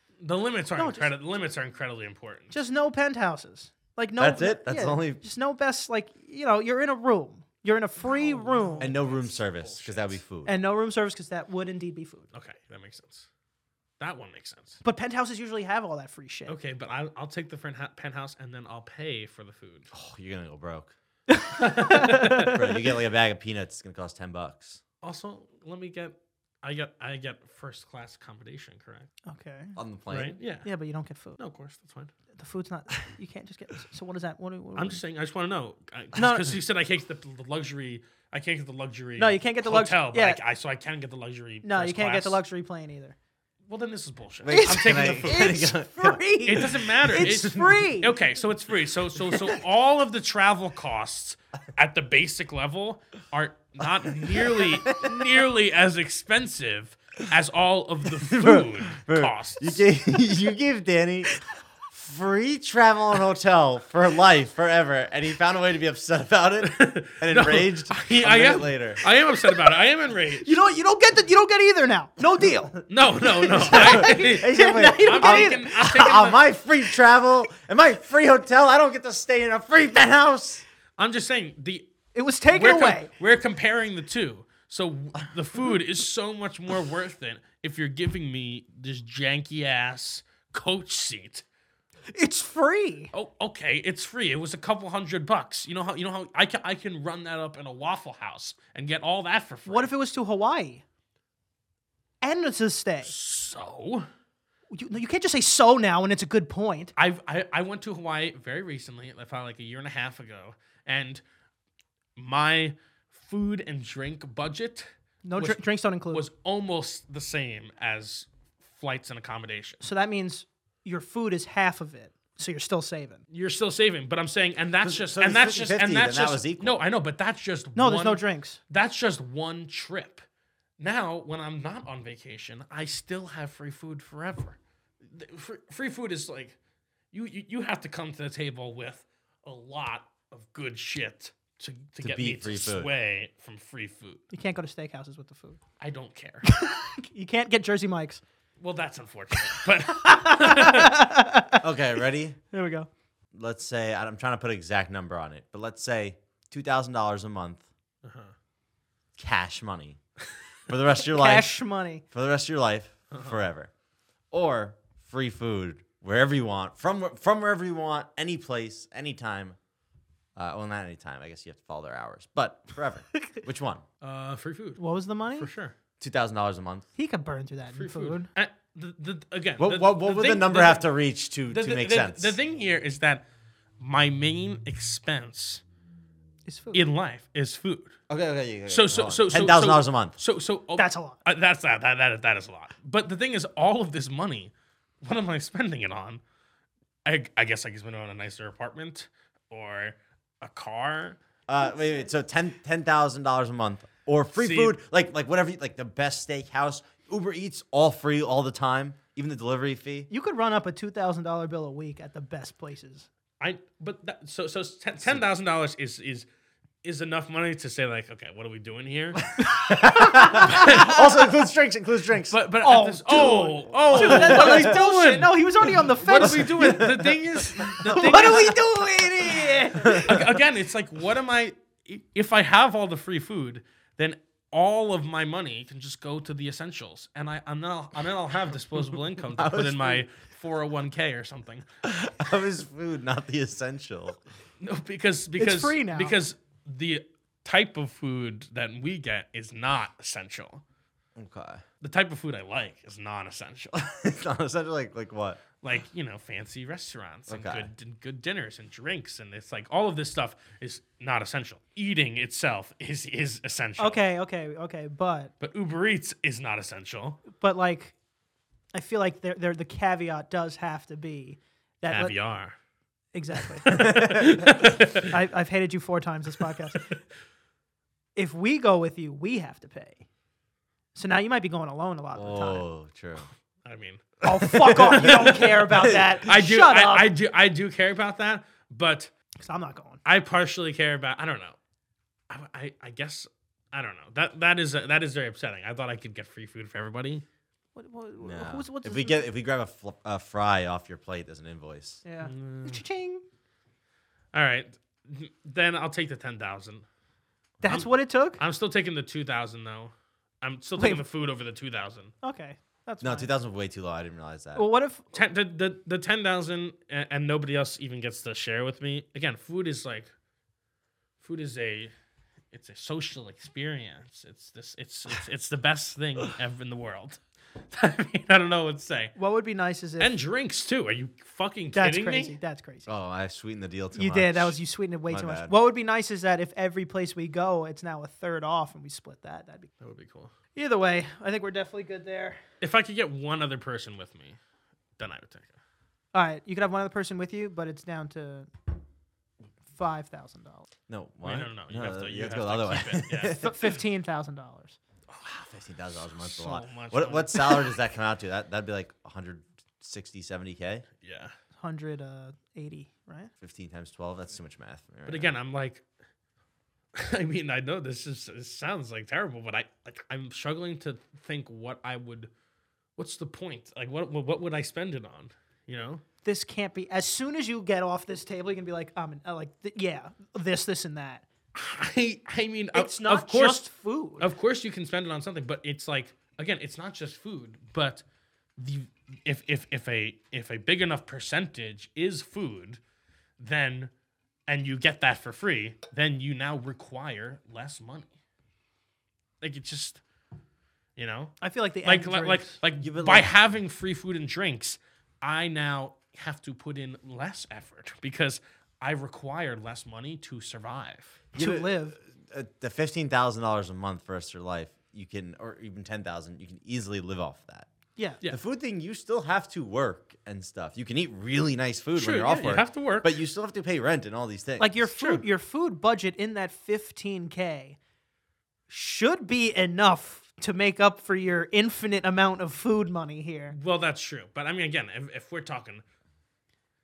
The limits are No, just- incredible. The limits are incredibly important. Just no penthouses. Like no. That's it? That's yeah, the only- Just no best. Like you know, you're in a room. You're in a free room. And And, Oh, no room service because that would be food. no room service because that would indeed be food. okay, that makes sense. That one makes sense. But penthouses usually have all that free shit. Okay, but I, I'll take the friend ha- penthouse and then I'll pay for the food. oh, you're gonna go broke. Bro, you get like a bag of peanuts. It's gonna cost ten bucks Also, let me get. I get I get first class accommodation, correct? Okay. on the plane. Right? Yeah. Yeah, Mm. but you don't get food. No, of course, that's fine. The food's not. You can't just get. So what is that? What? do- what do I'm we- just saying. I just want to know. No, no. because you said I can't get the, the luxury. I can't get the luxury. No, you can't get the lux- hotel, yeah. But I, I, so I can get the luxury. No, you first can't get the class. luxury plane either. Well, then this is bullshit. Wait, I'm can taking the food. I- It's free. It doesn't matter. It's free. Okay, so it's free. So so so all of the travel costs at the basic level are not nearly nearly as expensive as all of the food Bro, costs. You gave you gave Danny free travel and hotel for life forever, and he found a way to be upset about it and No, enraged I- a I minute am- later. I am upset about it. I am enraged. You don't. You don't get the. You don't get either now. No deal. No, no, no. I, He said, "Wait, No, you I'm don't get I'm- either. taking, I'm taking on the- my free travel and my free hotel, I don't get to stay in a free penthouse. I'm just saying the It was taken we're, com- away. we're comparing the two. So w- the food is so much more worth it if you're giving me this janky ass coach seat. it's free. Oh, okay. It's free. It was a couple hundred bucks. You know how you know how I can I can run that up in a Waffle House and get all that for free. What if it was to Hawaii? And it's a stay. so? You, no, you can't just say so now and it's a good point. I've, I I went to Hawaii very recently, like, probably like a year and a half ago, and my food and drink budget No Was- dr- drinks don't include. was almost the same as flights and accommodations. so that means your food is half of it. So you're still saving. You're still saving, but I'm saying, and that's just, so and it's that's just, 50-50, and that's then just, that was equal. no, I know, but that's just No, there's no one- drinks. That's just one trip. Now, when I'm not on vacation, I still have free food forever. Th- Free, free food is like you, you you have to come to the table with a lot of good shit to, to, get me beat to free food. sway from free food. You can't go to steakhouses with the food. I don't care. You can't get Jersey Mike's. well, that's unfortunate, but Okay, ready? There we go. let's say I- I'm trying to put an exact number on it, but let's say two thousand dollars a month, Uh-huh. cash money, for the rest of your life, Cash money. for the rest of your life, Uh-huh. forever, or free food wherever you want, from wh- from wherever you want, any place, anytime. Uh, well, not anytime. I guess you have to follow their hours, but forever. Which one? Uh, free food What was the money? for sure. Two thousand dollars a month. He could burn through that Free in food. food. Uh, the, the, again, What, the, what, what would the thing- number have to reach to, the, to the- make the- sense? The thing here is that my main expense It's food. in life is food. okay, okay, okay, okay. So so hold on. so so- ten thousand dollars so- a month. So so oh, That's a lot. uh, that's that, that that is- that is a lot. But the thing is, all of this money, what am I spending it on? I I guess I could spend it on a nicer apartment or a car. Uh, wait, wait. So ten ten thousand dollars a month or free See- food, like like whatever, you- like the best steakhouse, Uber Eats, all free all the time, even the delivery fee. You could run up a two thousand dollar bill a week at the best places. I but that, so so ten thousand dollars is is is enough money to say like okay what are we doing here also includes drinks, includes drinks. but but at Oh, this- dude. oh oh Dude, that- what are we that's bullshit. doing No, he was already on the what fence. are we doing the thing is the thing What is- are we doing here? Ag- again, it's like, what am I? i- If I have all the free food, then all of my money can just go to the essentials, and I and then I'll, and then I'll have disposable income to put in my 401k or something. How is food not the essential? No, because because free now. because the type of food that we get is not essential. Okay, The type of food I like is non-essential, it's not essential. Like like what? like you know, fancy restaurants and Okay. good and good dinners and drinks, and it's like all of this stuff is not essential. Eating itself is is essential. okay, okay, okay, but But Uber Eats is not essential. but like, I feel like there there the caveat does have to be that let- Caviar. Exactly. I, I've hated you four times this podcast. If we go with you, we have to pay. So now you might be going alone a lot of the time. Oh, true. I mean, Oh, fuck off. You don't care about that. I do. Shut I, up. I do. I do care about that, but 'Cause I'm not going. I partially care about. I don't know. I, I, I guess I don't know. That that is that is very upsetting. I thought I could get free food for everybody. What, what, No. who's, what's if we get if we grab a, fl- a fry off your plate, there's an invoice. Yeah. Mm. Cha-ching. All right, then I'll take the ten thousand. That's what it took? I'm still taking the two thousand though. I'm still taking Wait. the food over the two thousand. Okay. That's No, fine. two thousand was way too low. I didn't realize that. Oh. Well, what if Ten, the the, the ten thousand and, and nobody else even gets to share with me. Again, food is like, food is a, it's a social experience. It's this. It's it's, it's the best thing ever in the world. I mean, I don't know what to say. what would be nice is if And drinks too. Are you fucking that's kidding crazy. me? That's crazy. oh, I sweetened the deal too you much. did. That was you sweetened it way My too much. bad. What would be nice is that if every place we go, it's now a third off and we split that. That'd be That would be cool. Either way, I think we're definitely good there. If I could get one other person with me, then I would take it. All right, you could have one other person with you, but it's down to five thousand dollars, No, Wait, what? no, no, no. You have to. You have go the other to way. keep it. Yeah. fifteen thousand dollars. Fifteen thousand dollars a month is So a lot. much What money. what salary does that come out to? That that'd be like 160, 70 k. yeah. Hundred uh, eighty, right? Fifteen times twelve. That's too much math. But again, I'm like, I mean, I know this is this sounds like terrible, but I like I'm struggling to think what I would, what's the point? Like, what what what would I spend it on? You know, This can't be. As soon as you get off this table, you can be like, um, uh, like, th- yeah, this, this, and that. I I mean, of- It's not of course, just food. of course, you can spend it on something, but it's like again, it's not just food, but the if if if a if a big enough percentage is food, then and you get that for free, then you now require less money. Like it just, you know. I feel like the like end like like, drinks- like Yeah, by but like- having free food and drinks, I now have to put in less effort because I require less money to survive. to live. Uh, the fifteen thousand dollars a month for the rest of your life, you can, or even ten thousand, you can easily live off that. Yeah. Yeah. The food thing, you still have to work and stuff. You can eat really nice food Sure, when you're yeah, off you work. have to work. but you still have to pay rent and all these things. Like your It's true. food, your food budget in that fifteen k should be enough to make up for your infinite amount of food money here. Well, that's true, but I mean, again, if, if we're talking,